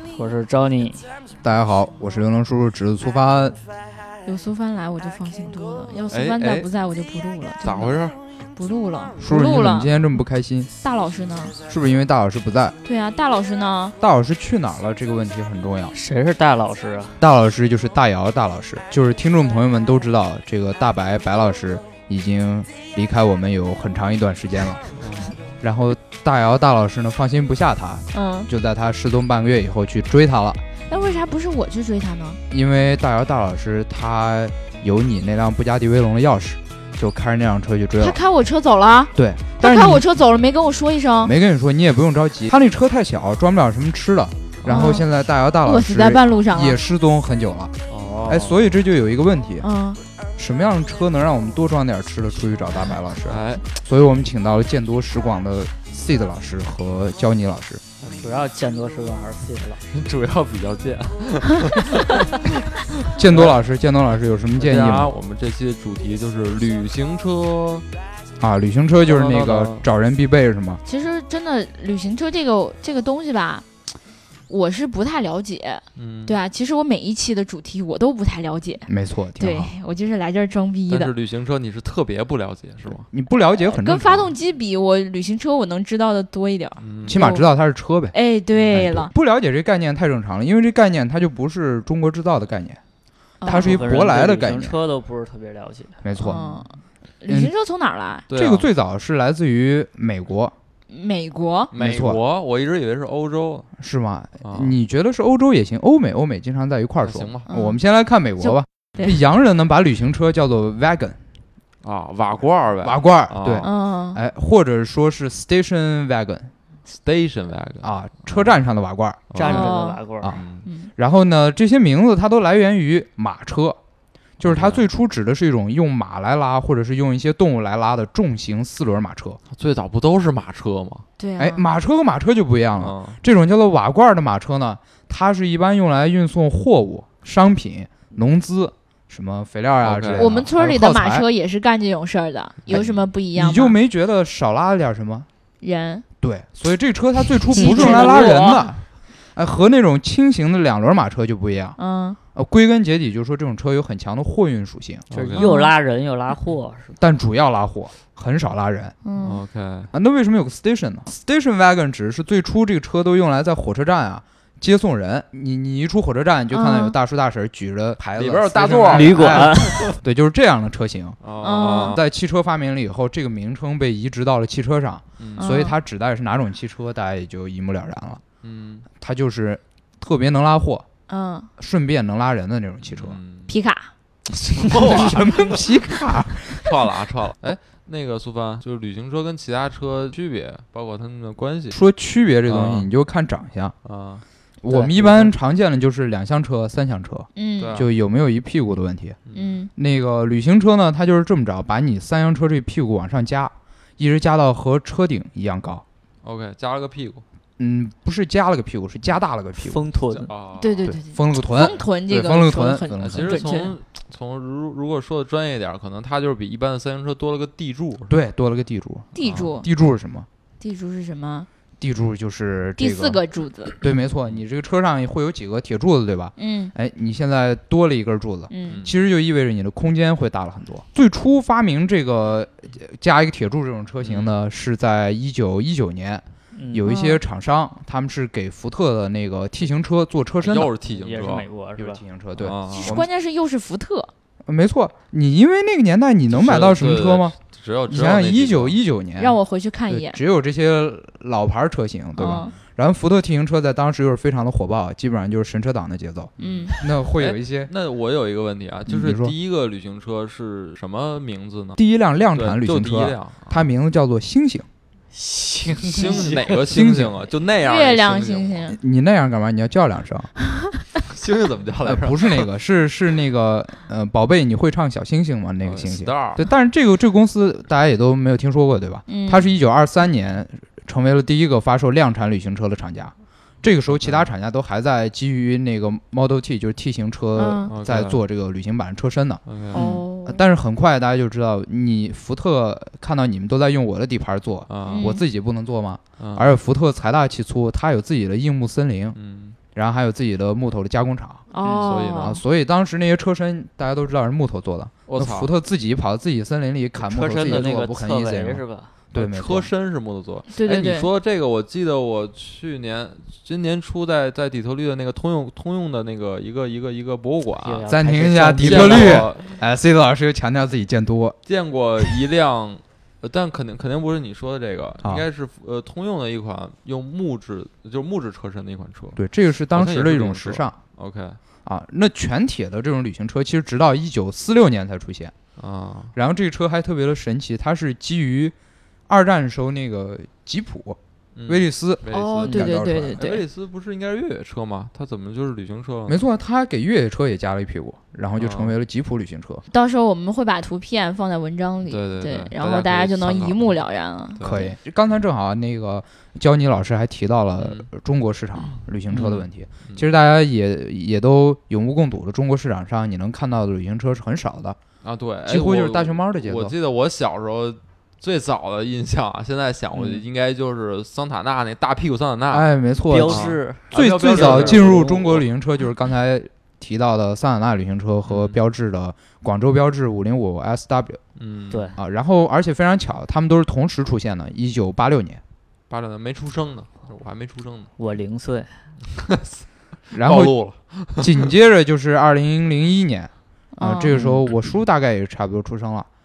我是 Johnny，大家好，我是刘能叔叔侄子粗发哎安。有苏帆来，我就放心多了。要苏哎帆再哎不在，我就不录了。咋回事？事？不录了，叔不叔，你录怎么了今。天这么不开心？大老师呢？是不是因为大老师不在？对啊，大老师呢？大老师去哪儿了？这个问题很重要。谁是大老师啊？大老师就是大姚大老师，就是听众朋友们都知道，这个大白白老师已经离开我们有很长一段时间了。然后大姚大老师呢，放心不下他，嗯，就在他失踪半个月以后去追他了。那为啥不是我去追他呢？因为大姚大老师他有你那辆布加迪威龙的钥匙，就开着那辆车去追他了。开我车走了，对，啊他但是开你我车走了，没跟我说一声。没跟你说，你也不用着急，他那车太小，装不了什么吃的。然后哦现在大姚大老饿师死在半路上也了。失踪很久了，哦哎，所以这就有一个问题，嗯，什么样的车能让我们多装点吃的出去找大白老嗯师？哎，所以我们请到了见多识广的 Seed 老师和焦妮老师。主要见多识广还是 C 的老师。主要比较 贱。见多老师，见多老师有什么建议大家吗？我们这期的主题就是旅行车，啊，旅行车就是那等等个等找人必备是吗？其实真的，旅行车这个这个东西吧，我是不太了解。嗯，对。啊，其实我每一期的主题我都不太了解。没错，嗯挺对好。我就是来这儿装逼但是的。旅行车你是特别不了解是吗？你不了解很正常跟发动，机比，我旅行车我能知道的多一点儿。嗯，起码知道它是车呗。哎，对了，不了解这概念太正常了，因为这概念它就不是中国制造的概念。嗯它是一舶来的概念旅行车都不是特别了解。没错，嗯，旅行车从哪儿来？对啊这个最早是来自于美国，美国。美没错国，我一直以为是欧洲。是吗？啊你觉得是欧洲也行，欧美欧美经常在一块儿那说。行吧嗯我们先来看美就国吧。对这洋人呢，把旅行车叫做 wagon 啊，瓦罐儿呗瓦罐啊儿，对，嗯，哎，或者说是 station wagon ，station wagon 啊，车站上的瓦罐儿。啊站着哦的瓦罐儿啊嗯嗯然后呢，这些名字它都来源于马车，就是它嗯最初指的是一种用马来拉，或者是用一些动物来拉的重型四轮马车。最早不都是马车吗？对啊。哎，马车和马车就不一样了。啊，这种叫做瓦罐儿的马车呢，它是一般用来运送货物、商品、农资，什么肥料啊 OK 之类的。我们村儿里的还有耗马材车也是干这种事儿的，有什么不一样吗？哎你就没觉得少拉了点什么？人对，所以这车它最初极不致是用来的拉路人啊的，哎，和那种轻型的两轮马车就不一样。嗯，呃，归根结底就是说这种车有很强的货运属性，就是嗯又拉人又拉货，是吧？但主要拉货，很少拉人。嗯， OK，啊，那为什么有个 station 呢？station wagon 指的是最初这个车都用来在火车站啊接送人。你你一出火车站，你就看到有嗯大叔大婶举着牌子，里边有大 station 座儿 wagon，旅馆哎对，就是这样的车型。啊，在汽车发明了以后，这个名称被移植到了汽车上，嗯嗯所以它指代是哪种汽车，大家也就一目了然了。嗯，它就是特别能拉货，嗯，顺便能拉人的那种汽车。嗯皮卡， 什么皮卡？串了啊， 串了。哎，那个苏帆，就是旅行车跟其他车区别，包括他们的关系说区别这东啊西，你就看长相。啊。我们一般常见的就是两厢车、三厢车，对啊嗯就有没有一屁股的问题。嗯那个旅行车呢，它就是这么着，把你三厢车这屁股往上加，一直加到和车顶一样高。 ，OK，加了个屁股嗯，不是加了个屁股，是加大了个屁 股，风臀啊，对对对对，丰了个臀。丰臀这对个丰乳说得臀很丰呃乳其臀实准确从从如如果说的专业一点儿，可能它就是比一般的三轮车多了个地柱，是吧对，多了个地柱。地柱，地柱是什么？地柱是什么？地柱就是、这第四个柱子。对，没错，你这个车上会有几个铁柱子，对吧？嗯哎，你现在多了一根柱子，嗯嗯其实就意味着你的空间会大了很多。最初发明这个呃加一个铁柱这种车型呢，嗯是在一九一九年，嗯有一哦些厂商他们是给福特的那个 T 型车做车身的又，是 T 型也是车，美国是就是吧 T 型车，对，啊其啊实我关键是又是福特，没错。你因为那个年代你能买到什么车吗？只有你只有想想，那一几九个一九年，让我回去看一哎对眼，只有这些老牌车型，对吧？嗯然后福特 T 型车在当时又是非常的火爆，基本上就是神车党的节奏。嗯，那会有哎一些那我有一个问题啊，就嗯是你说第一个旅行车是什么名字呢？第一辆量产对，旅就行第一车，辆啊，它名字叫做星星。星星星哪个星星星星啊？就那样儿的月亮星星吗，星，你那样干嘛？你要叫两声。星星怎么 叫来呃，着？不是那个，是是那个呃，宝贝，你会唱小星星吗？那呃个星星。哦 Star 对，但是这个这个公司大家也都没有听说过，对吧？嗯，它是一九二三年成为了第一个发售量产旅行车的厂家。这个时候，其他厂家都还在基于那个 Model T，就是 T 型车，嗯，OK 在做这个旅行版车身呢。呃，OK，哦，哦，但是很快大家就知道，你福特看到你们都在用我的底盘做，啊，嗯我自己不能做吗？嗯而且福特财大气粗，它有自己的硬木森林，嗯然后还有自己的木头的加工厂哦，所以呢啊，所以当时那些车身大家都知道是木头做的。我那操福特自己跑到自己森林里砍木车头，自身己的那做个不很侧 easy 围吗是吧？对，没车错。身是木头做。对对哎，你对，说这个，我记得我去年今年初在在底特律的那个通用通用的那个一个一个一个博物馆啊，暂停一下底见特律过哎，C 子老师又强调自己见多，见过一辆，呃但肯定肯定不是你说的这个，啊应该是呃通用的一款用木质就是木质车身的一款车。对，这个是当时的一种好像也是这种时尚 OK 啊。那全铁的这种旅行车，其实直到一九四六年才出现。啊，然后这个车还特别的神奇，它是基于二战时候那个吉普、嗯威利斯，威利斯哦，对对对对哎威对，利斯不是应该是越野车吗？它怎么就是旅行车了呢？没错，它给越野车也加了一屁股，然后就成哦为了吉普旅行车。到时候我们会把图片放在文章里，对对对然大后家大可家以就能参考一目了然啊了。对可以，刚才正好那个焦妮老师还提到了中国市场旅行车的问题。嗯其实大家也也都有目共睹了，中国市场上你能看到的旅行车是很少的，啊，对，哎几乎就是我大熊猫的节我奏。记得我小时候最早的印象啊，现在想我嗯应该就是桑塔纳那大屁股桑塔纳，哎，没错，标啊志最标最标志早是进入五中国五旅行车就是刚才提到的桑塔纳旅行车和嗯标致的广州标致五零五 SW 嗯，对，啊，然后而且非常巧，他们都是同时出现的，一九八六年，八六年没出生呢，我还没出生呢，我零岁，然暴后露 了，紧接着就是二零零一年啊，嗯这个时候我叔大概也差不多出生了，